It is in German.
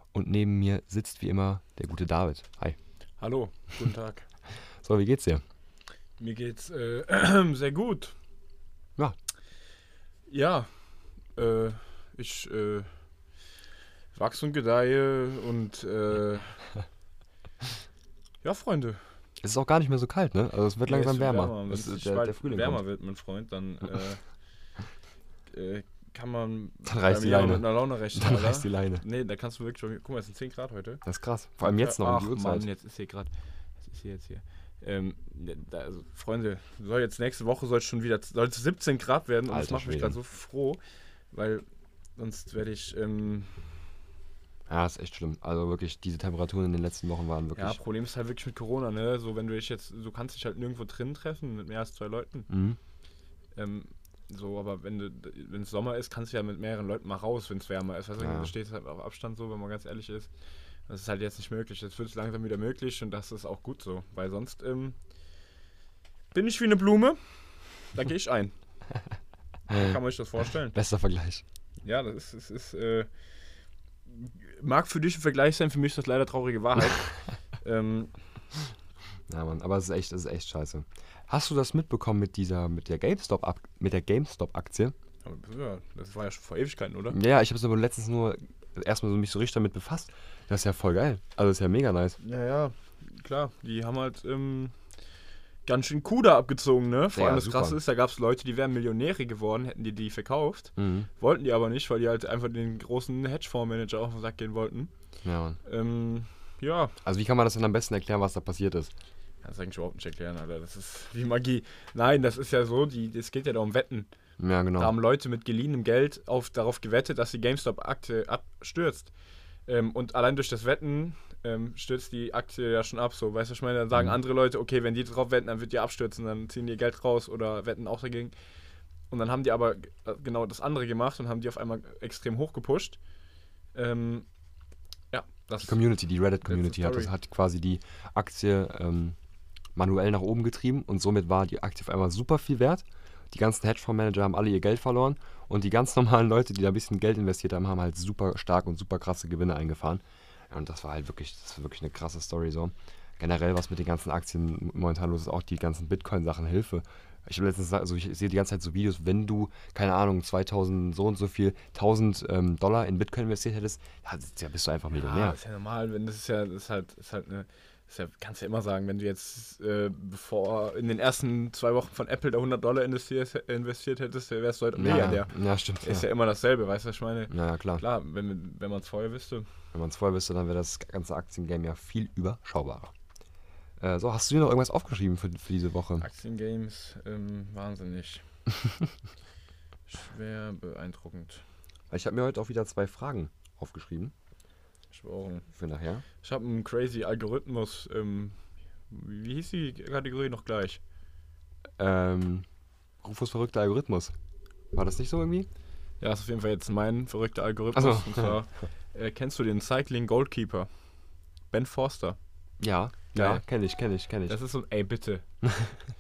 Und neben mir sitzt wie immer der gute David. Hi. Hallo, guten Tag. So, wie geht's dir? Mir geht's äh, sehr gut. Ja. Ja, äh, ich äh, wachse und gedeihe und äh, ja, Freunde. Es ist auch gar nicht mehr so kalt, ne? Also es wird Ja, langsam es wird wärmer. Wenn Es es ist nicht der, weit der Frühling wärmer kommt. wird, mein Freund, dann äh, äh, kann man Dann reißt die ja Leine. mit einer Laune rechnen. Dann Alter. reißt die Leine. Nee, da kannst du wirklich schon. Guck mal, es sind 10 Grad heute. Das ist krass. Vor allem jetzt noch Ach, um die Uhrzeit. Mann, jetzt ist hier gerade. Was ist hier jetzt hier? Ähm, da, also, Freunde, soll jetzt nächste Woche soll es schon wieder soll es 17 Grad werden und das Alter macht mich Schwede. gerade so froh, weil sonst werde ich. Ähm, Ja, ist echt schlimm. Also wirklich, diese Temperaturen in den letzten Wochen waren ja, wirklich. Problem ist halt wirklich mit Corona, ne? So, wenn du dich jetzt, du kannst dich halt nirgendwo drin treffen mit mehr als zwei Leuten. Mhm. Ähm, so, aber wenn du, wenn es Sommer ist, kannst du ja mit mehreren Leuten mal raus, wenn es wärmer ist. Weißt du, Ja. du stehst halt auf Abstand so, wenn man ganz ehrlich ist. Das ist halt jetzt nicht möglich. Jetzt wird es langsam wieder möglich und das ist auch gut so. Weil sonst ähm, bin ich wie eine Blume, da gehe ich ein. Kann man sich das vorstellen? Bester Vergleich. Ja, das ist, es ist äh, mag für dich ein Vergleich sein, für mich ist das leider traurige Wahrheit. ähm, Ja, Mann, aber es ist echt, es ist echt scheiße. Hast du das mitbekommen mit dieser, mit der GameStop, -Ak- mit der GameStop-Aktie? aber ja, das war ja schon vor Ewigkeiten, oder? Ja, ich habe es aber letztens nur erstmal so mich so richtig damit befasst. Das ist ja voll geil. Also das ist ja mega nice. Ja, ja, klar. Die haben halt ähm, ganz schön Kuda abgezogen, ne? Vor Ja, allem das super. Krasse ist, da gab es Leute, die wären Millionäre geworden, hätten die die verkauft. Mhm. Wollten die aber nicht, weil die halt einfach den großen Hedgefondsmanager auf den Sack gehen wollten. Ja, Mann. Ähm, ja. Also wie kann man das denn am besten erklären, was da passiert ist? Kannst du eigentlich überhaupt nicht erklären, Alter. Das ist wie Magie. Nein, das ist ja so, die, es geht ja da um Wetten. Ja, Da genau. haben Leute mit geliehenem Geld auf, darauf gewettet, dass die GameStop-Aktie abstürzt. Ähm, und allein durch das Wetten ähm, stürzt die Aktie ja schon ab. So, weißt du, was ich meine, dann sagen Mhm. andere Leute, okay, wenn die drauf wetten, dann wird die abstürzen, dann ziehen die ihr Geld raus oder wetten auch dagegen. Und dann haben die aber g- äh, genau das andere gemacht und haben die auf einmal extrem hochgepusht. Ähm, ja, das Die Community, die Reddit-Community hat, das- Story. hat quasi die Aktie ähm, manuell nach oben getrieben und somit war die Aktie auf einmal super viel wert. Die ganzen Hedgefondsmanager haben alle ihr Geld verloren und die ganz normalen Leute, die da ein bisschen Geld investiert haben, haben halt super stark und super krasse Gewinne eingefahren. Ja, Und das war halt wirklich, das war wirklich eine krasse Story so. Generell, was mit den ganzen Aktien momentan los ist, auch die ganzen Bitcoin-Sachen, Hilfe. Ich habe letztens, also ich sehe die ganze Zeit so Videos, wenn du, keine Ahnung, 2000 so und so viel, 1000 ähm, Dollar in Bitcoin investiert hättest, ja, da bist du einfach Ja, Millionär. ist ja normal, wenn das ist ja, das ist halt, ist halt eine, ist ja, kannst ja immer sagen, wenn du jetzt äh, bevor in den ersten zwei Wochen von Apple da 100 Dollar investiert, investiert hättest, wärst du heute ja, Milliardär. ja, stimmt. Ist ja. ja immer dasselbe, weißt du, was ich meine? Ja, ja, klar. Klar, wenn, wenn man es vorher wüsste. Wenn man es vorher wüsste, dann wäre das ganze Aktiengame ja viel überschaubarer. Äh, so, hast du dir noch irgendwas aufgeschrieben für, für diese Woche? Aktiengames, ähm, wahnsinnig. Schwer beeindruckend. Weil ich habe mir heute auch wieder zwei Fragen aufgeschrieben Schworen. für nachher. Ich habe einen crazy Algorithmus. Ähm, wie wie hieß die Kategorie noch gleich? Ähm, Rufus verrückter Algorithmus. War das nicht so irgendwie? Ja, ist auf jeden Fall jetzt mein verrückter Algorithmus. Ach so. Und zwar, äh, kennst du den Cycling Goalkeeper? Ben Forster. Ja, ja, Geil. kenne ich, kenne ich, kenne ich. Das ist so ein, ey, bitte.